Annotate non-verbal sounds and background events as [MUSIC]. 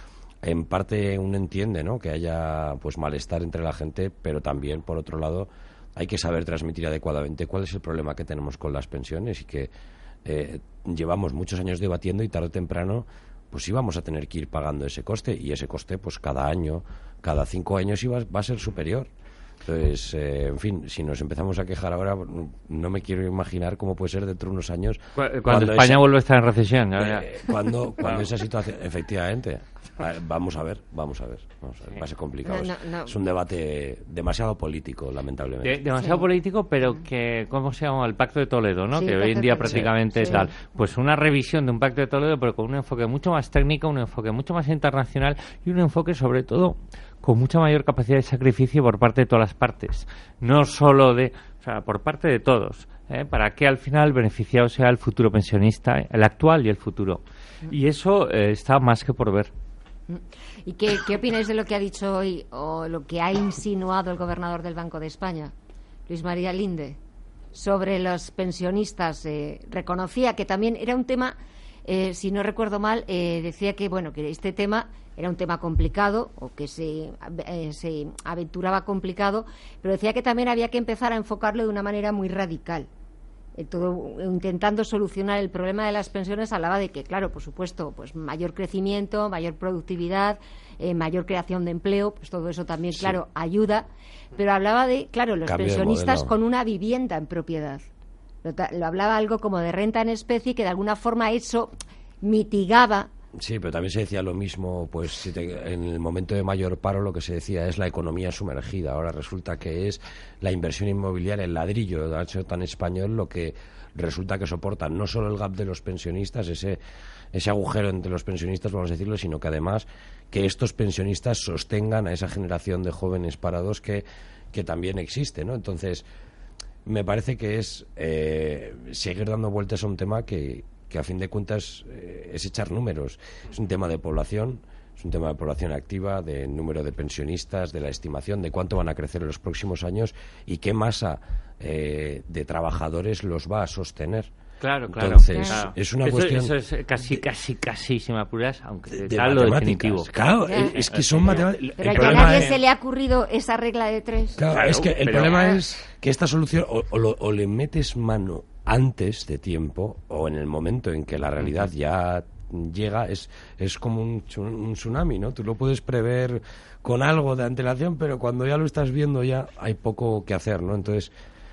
en parte uno entiende ¿no? que haya pues malestar entre la gente, pero también, por otro lado, hay que saber transmitir adecuadamente cuál es el problema que tenemos con las pensiones y que eh, llevamos muchos años debatiendo y tarde o temprano pues íbamos a tener que ir pagando ese coste y ese coste pues cada año, cada cinco años iba, va a ser superior. Entonces, eh, en fin, si nos empezamos a quejar ahora, no me quiero imaginar cómo puede ser dentro de unos años. Cuando, España vuelve a estar en recesión. Eh, cuando, [LAUGHS] cuando esa situación, efectivamente. Vamos a ver, vamos a ver. Va a ser complicado. Es un debate demasiado político, lamentablemente. demasiado político, pero que, ¿cómo se llama? El Pacto de Toledo, ¿no? que hoy en día prácticamente es tal. Pues una revisión de un Pacto de Toledo, pero con un enfoque mucho más técnico, un enfoque mucho más internacional y un enfoque sobre todo con mucha mayor capacidad de sacrificio por parte de todas las partes, no solo de, o sea, por parte de todos, ¿eh? para que al final beneficiado sea el futuro pensionista, el actual y el futuro. Y eso eh, está más que por ver. ¿Y qué, qué opináis de lo que ha dicho hoy o lo que ha insinuado el gobernador del Banco de España, Luis María Linde, sobre los pensionistas? Eh, reconocía que también era un tema, si no recuerdo mal, decía que bueno que este tema era un tema complicado o que se, eh, se aventuraba complicado, pero decía que también había que empezar a enfocarlo de una manera muy radical. Eh, todo, intentando solucionar el problema de las pensiones hablaba de que claro por supuesto pues mayor crecimiento mayor productividad eh, mayor creación de empleo pues todo eso también claro ayuda pero hablaba de claro los pensionistas con una vivienda en propiedad. Lo, lo hablaba algo como de renta en especie que de alguna forma eso mitigaba Sí, pero también se decía lo mismo, pues si te- en el momento de mayor paro lo que se decía es la economía sumergida. Ahora resulta que es la inversión inmobiliaria, el ladrillo, ha hecho tan español lo que resulta que soporta no solo el gap de los pensionistas, ese, ese agujero entre los pensionistas, vamos a decirlo, sino que además que estos pensionistas sostengan a esa generación de jóvenes parados que, que también existe, ¿no? Entonces, me parece que es eh, seguir dando vueltas a un tema que, que a fin de cuentas eh, es echar números. Es un tema de población, es un tema de población activa, de número de pensionistas, de la estimación de cuánto van a crecer en los próximos años y qué masa eh, de trabajadores los va a sostener. Claro, claro. Entonces, claro. es una Eso- cuestión Eso es casi, casi, casi, si me apuras, aunque de está lo definitivo. Claro, Ya. es que son matemáticas. Pero El que a nadie es- se le ha ocurrido esa regla de tres. Claro, Claro, es que el pero- problema es que esta solución o, o lo- o le metes mano antes de tiempo o en el momento en que la realidad ya llega, es, es como un, un tsunami, ¿no? Tú lo puedes prever con algo de antelación, pero cuando ya lo estás viendo ya hay poco que hacer, ¿no? Entonces,